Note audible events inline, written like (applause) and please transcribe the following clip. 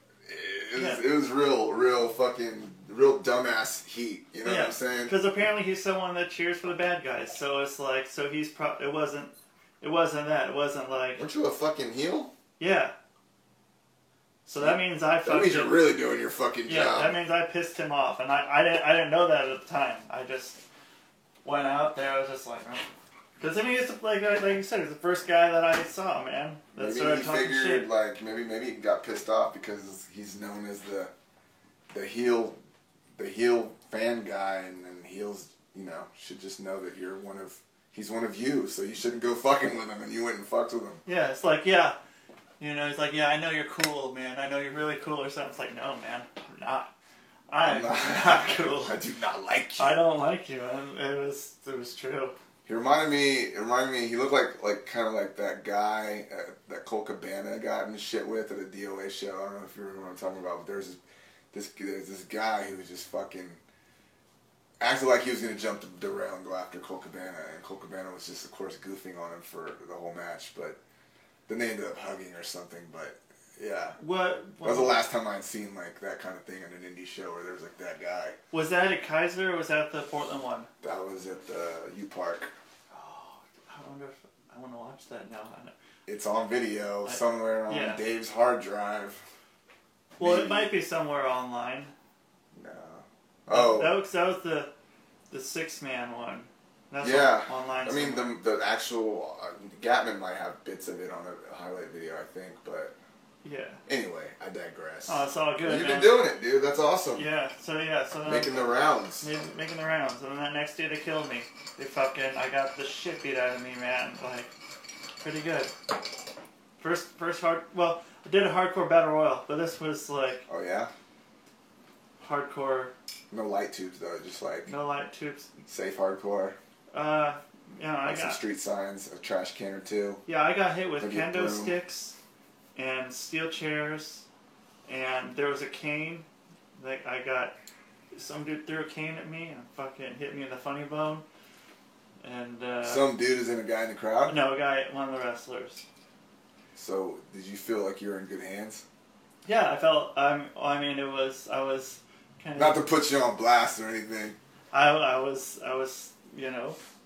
it was, Yeah. it was real, real fucking, real dumbass heat. You know what I'm saying? Because apparently he's someone that cheers for the bad guys, so it's like so he's pro. It wasn't. It wasn't that. It wasn't like Aren't you a fucking heel? yeah. So that means I That fucked means you're him. really doing your fucking yeah, job. that means I pissed him off, and I I didn't I didn't know that at the time. I just went out there. I was just like, "Oh, Because I mean, it's like like like you said, he's the first guy that I saw, man. That Maybe started he talking figured shit. like maybe maybe he got pissed off because he's known as the the heel the heel fan guy and then heels you know should just know that you're one of he's one of you so you shouldn't go fucking with him and you went and fucked with him. yeah, it's like yeah, you know, he's like yeah, I know you're cool, man. I know you're really cool or something. It's like no, man, I'm not. I'm not. (laughs) (laughs) not cool. I do not like you. I don't like you. And it was it was true. He reminded me. It reminded me. He looked like like kind of like that guy uh, that Cole Cabana got in shit with at a DOA show. I don't know if you remember what I'm talking about, but there's this there's this guy who was just fucking acted like he was gonna jump the, the rail and go after Cole Cabana, and Cole Cabana was just of course goofing on him for the whole match. But then they ended up hugging or something. But yeah, What that was the last time I'd seen like that kind of thing on an indie show where there was like that guy. was that at Kaiser or was that the Portland one? That was at the U Park. I wonder if I want to watch that now. I know. It's on video somewhere on yeah. Dave's hard drive. Well, Maybe. it might be somewhere online. No. Oh, That was, that was the the six man one. That's yeah. online. I mean, somewhere. the, the actual uh, Gatman might have bits of it on a highlight video, I think. But yeah. anyway, I digress. Oh, it's all good. You've man. been doing it, dude. That's awesome. Yeah. uh, So yeah. So then Making the rounds. ma- making the rounds, and then that next day they killed me. They fucking I got the shit beat out of me, man. Like pretty good. First first hard. Well, I did a hardcore battle royal, but this was like Oh yeah. hardcore, No light tubes though. Just like no light tubes. safe hardcore. Uh, you know, I Like some got street signs, a trash can or two. yeah, I got hit with Maybe a kendo broom. sticks and steel chairs, and there was a cane. Like I got some dude threw a cane at me and fucking hit me in the funny bone, and uh, Some dude is in a guy in the crowd. no, a guy, one of the wrestlers. So did you feel like you were in good hands? Yeah, I felt. I'm. I mean, it was. I was kind Not of. to put you on blast or anything. I, I was. I was. You know,